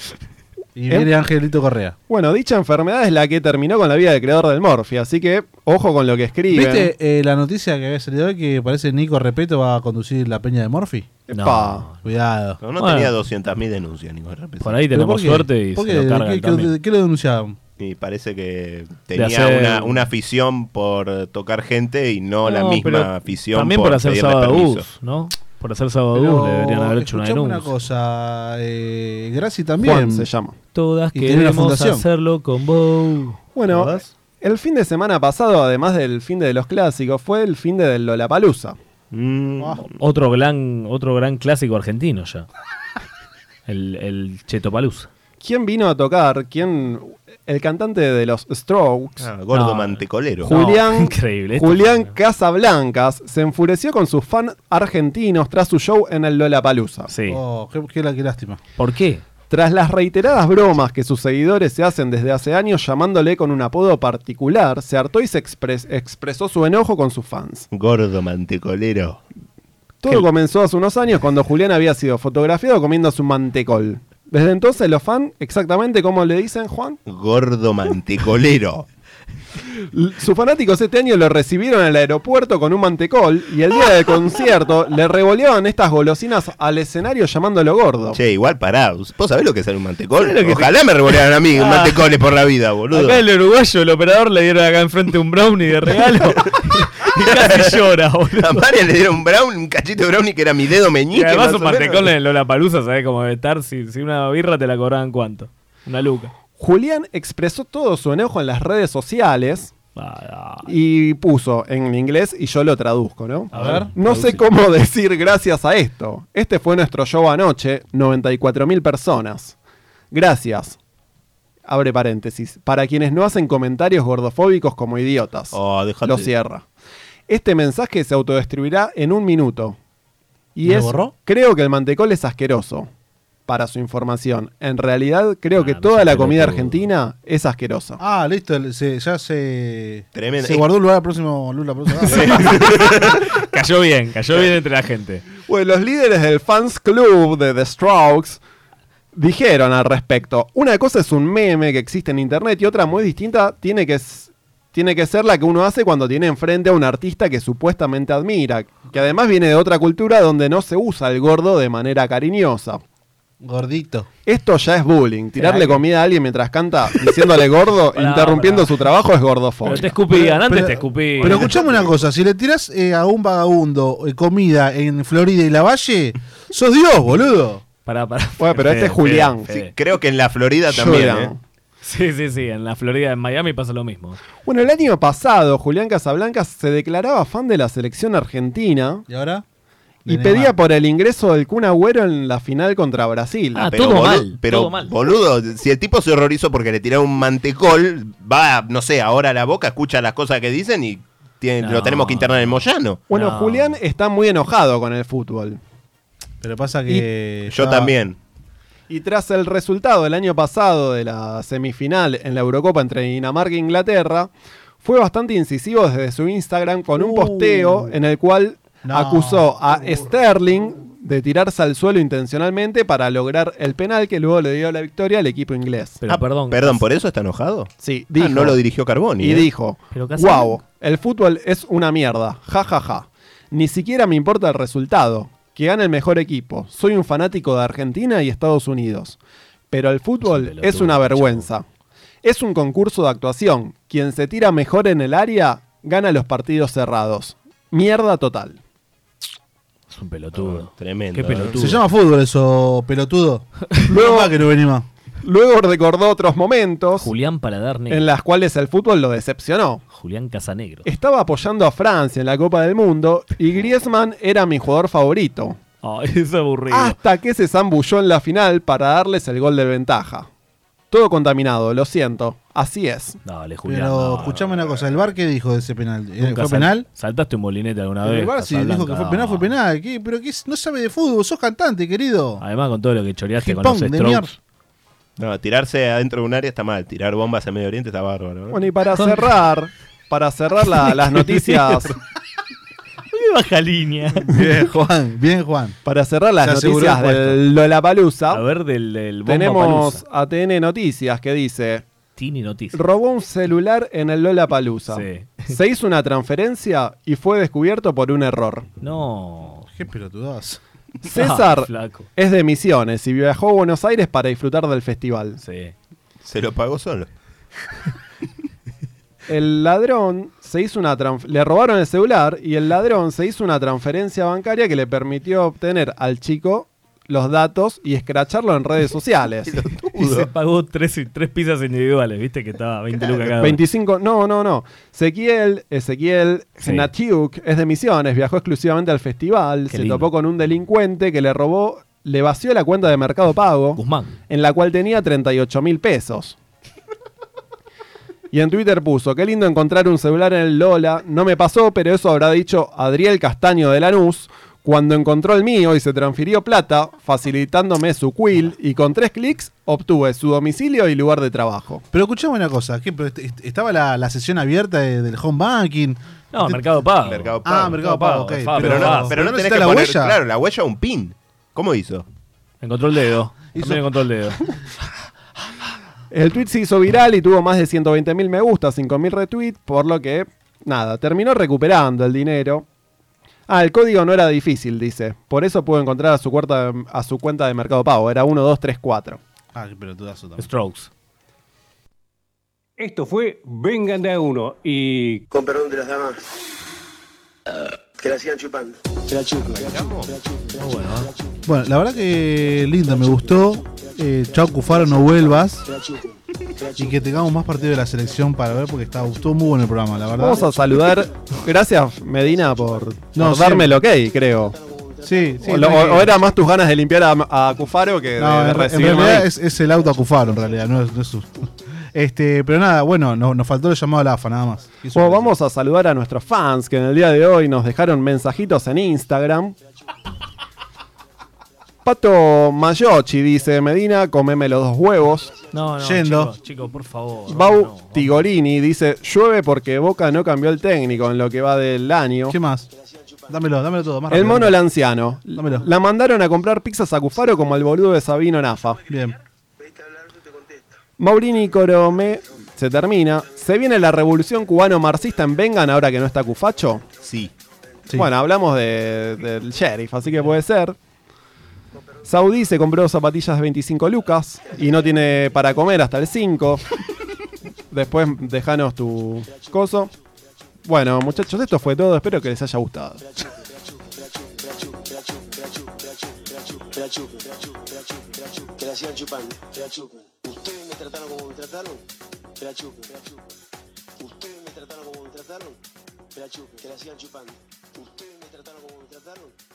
Y ¿Eh? viene Angelito Correa. Bueno, dicha enfermedad es la que terminó con la vida del creador del Morphy, así que ojo con lo que escribe. ¿Viste eh, la noticia que había salido hoy que parece Nico Repeto va a conducir la peña de Morphy? Epa. Cuidado. No, no tenía 200.000 denuncias, Nico Repeto. Por ahí ¿Pero tenemos por qué? suerte y ¿Por se qué? lo cargan ¿Qué- qué- también. ¿Qué, lo denunciaban? Y parece que tenía hacer- una, una afición por eh, tocar gente y no, la No, pero misma afición También por, hacer pedirle sábado permiso. bus, ¿no? Por hacer sábado Pero, bus le deberían haber hecho una escuchame denuncia. una cosa, eh, Graci también. Juan se llama. Todas Y tiene una queremos fundación. hacerlo con vos. Bueno, el fin de semana pasado, además del fin de los clásicos, fue el fin de del Lollapalooza. Otro gran, otro gran clásico argentino ya. El, el Cheto Paluz. ¿Quién vino a tocar? ¿Quién? El cantante de los Strokes. Ah, gordo No. mantecolero. Julián, No, increíble, esto Julián Casablancas se enfureció con sus fans argentinos tras su show en el Lollapalooza. Sí. Oh, qué, qué la- qué lástima. ¿Por qué? Tras las reiteradas bromas que sus seguidores se hacen desde hace años llamándole con un apodo particular, se hartó y se expres- expresó su enojo con sus fans. Gordo mantecolero. Todo comenzó hace unos años cuando Julián había sido fotografiado comiendo su mantecol. Desde entonces los fans, exactamente como le dicen Juan, Gordo mantecolero. L- sus fanáticos este año lo recibieron en el aeropuerto con un mantecol y el día del concierto le revoleaban estas golosinas al escenario llamándolo gordo. che, igual pará. ¿Vos sabés lo que es ser un mantecol? ¿Sabés lo que Ojalá te- me revolearan a mí Ah. mantecoles por la vida, boludo. Acá el uruguayo, el operador, le dieron acá enfrente un brownie de regalo. y casi llora, boludo. A María le dieron un brown, un cachito de brownie que era mi dedo meñique. Y además un más o menos. mantecón en Lola Palusa, ¿sabes cómo debe estar? Si, si una birra te la cobraban cuánto. Una luca. Julián expresó todo su enojo en las redes sociales Ah, y puso en inglés y yo lo traduzco, ¿no? A ver. No sé cómo decir gracias a esto. Este fue nuestro show anoche, 94.000 personas. Gracias. Abre paréntesis. Para quienes no hacen comentarios gordofóbicos como idiotas. Ah, Lo cierra. Este mensaje se autodestruirá en un minuto. Y ¿Lo es, borró? creo que el mantecol es asqueroso. Para su información, en realidad creo que toda la comida argentina es asquerosa. Ah, listo, el- se- ya se. Tremendo. Se Eh. guardó el lugar al próximo Lula. próxima- Cayó bien, cayó bien entre la gente. Bueno, los líderes del Fans Club de The Strokes dijeron al respecto, una cosa es un meme que existe en internet y otra muy distinta tiene que, s- tiene que ser la que uno hace cuando tiene enfrente a un artista que supuestamente admira, que además viene de otra cultura donde no se usa el gordo de manera cariñosa. Gordito. Esto ya es bullying, tirarle que- comida a alguien mientras canta diciéndole gordo, Pará, interrumpiendo su trabajo es gordofobia. Pero te escupían, antes Pero- te escupían. Pero escuchame una cosa: si le tirás eh, a un vagabundo eh, comida en Florida y la Valle, sos Dios, boludo. Pará, pará. Bueno, pero este es Julián. Sí, creo que en la Florida también. Lloran. ¿eh? Sí, sí, sí. En la Florida, en Miami pasa lo mismo. Bueno, el año pasado Julián Casablancas se declaraba fan de la selección argentina ¿Y ahora? y pedía por el ingreso del Kun Agüero en la final contra Brasil. Ah, pero bolu- Pero, boludo, si el tipo se horrorizó porque le tiraron un mantecol, va, Ah, no sé, ahora a la boca, escucha las cosas que dicen y tiene- lo tenemos que internar en Moyano. Bueno, Julián está muy enojado con el fútbol. Pero pasa que. Yo está- también. Y tras el resultado del año pasado de la semifinal en la Eurocopa entre Dinamarca e Inglaterra, fue bastante incisivo desde su Instagram con un posteo en el cual acusó a Sterling de tirarse al suelo intencionalmente para lograr el penal que luego le dio la victoria al equipo inglés. Pero perdón. Ah, Perdón, ¿por eso está enojado? Sí, Ah, dijo- no lo dirigió Carboni. Y ¿eh? dijo, wow, el fútbol es una mierda, ja ja ja. Ni siquiera me importa el resultado, que gane el mejor equipo. Soy un fanático de Argentina y Estados Unidos. Pero el fútbol es, una vergüenza. Es un concurso de actuación. Quien se tira mejor en el área, gana los partidos cerrados. Mierda total. Es un pelotudo. ¿eh? Tremendo. Ah. Qué pelotudo. Se llama fútbol eso, pelotudo. Luego- Luego que no venimos. Luego recordó otros momentos Julián Paladar Negro. en las cuales el fútbol lo decepcionó. Julián Casanegro. Estaba apoyando a Francia en la Copa del Mundo y Griezmann era mi jugador favorito. Ay, es aburrido. Hasta que se zambulló en la final para darles el gol de ventaja. Todo contaminado, lo siento. Así es. Dale, Julián. Pero escuchame una cosa, ¿el bar qué dijo de ese penal? Eh, Nunca ¿Fue sal- penal? ¿Saltaste un molinete alguna Pero vez? el bar sí Casablanca? dijo que fue penal, fue penal. ¿Qué? ¿Pero qué? es? No sabe de fútbol, sos cantante, querido. Además, con todo lo que choreaste con los Pong, de mierda. strokes. No, tirarse adentro de un área está mal. Tirar bombas a Medio Oriente está bárbaro. ¿no? Bueno, y para cerrar, para cerrar la- las noticias. baja línea. Bien, Juan, bien, Juan. Para cerrar las Se aseguró noticias el puesto. del Lollapalooza. A ver, del, del Tenemos ATN Noticias que dice. Tini Noticias. Robó un celular en el Lollapalooza. Se hizo una transferencia y fue descubierto por un error. No. Qué pelotudazo. César Ah, flaco. es de Misiones y viajó a Buenos Aires para disfrutar del festival. Se lo pagó solo. El ladrón se hizo una transf- le robaron el celular y el ladrón se hizo una transferencia bancaria que le permitió obtener al chico los datos y escracharlo en redes sociales. Y se pagó tres, tres pizzas individuales, viste que estaba 20 lucas cada uno. 25, no, no, no. Ezequiel, Ezequiel Genatiuk es de Misiones, viajó exclusivamente al festival, Qué se lindo. topó con un delincuente que le robó, le vació la cuenta de Mercado Pago, en la cual tenía 38 mil pesos. Y en Twitter puso, qué lindo encontrar un celular en el Lola, no me pasó, pero eso habrá dicho Adriel Castaño de Lanús, cuando encontró el mío y se transfirió plata, facilitándome su quill, y con tres clics obtuve su domicilio y lugar de trabajo. Pero escuchame una cosa, ¿qué? Pero est- est- ¿estaba la, la sesión abierta de- del home banking? No, Te- Mercado Pago. Mercado Pago. Ah, Mercado Pago, ok. Pero, no, pero no tenés necesita que la poner, huella. Claro, la huella o un pin. ¿Cómo hizo? Encontró el dedo. Hizo- También encontró el dedo. El tweet se hizo viral y tuvo más de 120.000 me gusta, 5.000 retweets, por lo que, nada, terminó recuperando el dinero. Ah, el código no era difícil, dice. Por eso pudo encontrar a su, cuarta- a su cuenta de Mercado Pago. Era 1234. Ah, qué pelotudazo también. Strokes. Esto fue Vengan de a uno y. Con perdón de las damas. Que la sigan chupando. Que la chupen. Que la chupen. Que la chupen. que la chupen. Bueno, la verdad que linda, me gustó. Eh, chao Cufaro, no vuelvas. Y que tengamos más partidos de la selección para ver porque está, estuvo muy bueno el programa, la verdad. Vamos a saludar. Gracias, Medina, por, No, por darme siempre. el ok, creo. Sí, sí, O, lo- tranquilo. o era más tus ganas de limpiar a, a Cufaro que de- No, de, en, re- en recibirme a realidad mí. es, es el auto a Cufaro, en realidad, no es, no es susto. Este, pero nada, bueno, no- nos faltó el llamado a la AFA, nada más. Bueno, vamos a saludar a nuestros fans que en el día de hoy nos dejaron mensajitos en Instagram. Pato Mayochi dice, Medina, comeme los dos huevos. No, no, Yendo. chicos, chicos, por favor. Bau Tigorini dice, llueve porque Boca no cambió el técnico en lo que va del año. ¿Qué más? Dámelo, dámelo todo, más El rápido. mono el anciano. Dámelo. La mandaron a comprar pizzas a Cufaro como al boludo de Sabino Nafa. Bien. Maurini Corome se termina. ¿Se viene la revolución cubano-marxista en Vengan ahora que no está Cufacho? Sí. Bueno, hablamos de- del sheriff, así que puede ser. Saudí se compró zapatillas de 25 lucas y no tiene para comer hasta el 5. Después dejanos tu coso. Bueno, muchachos, esto fue todo. Espero que les haya gustado. Que la chupen. Que la chupen. Que la chupen. Que la sigan chupando. Que la chupen. Ustedes me trataron como me trataron. Que la chupen. Que la chupen. Ustedes me trataron como me trataron. Que la chupen. Que la sigan chupando. Ustedes me trataron como me trataron.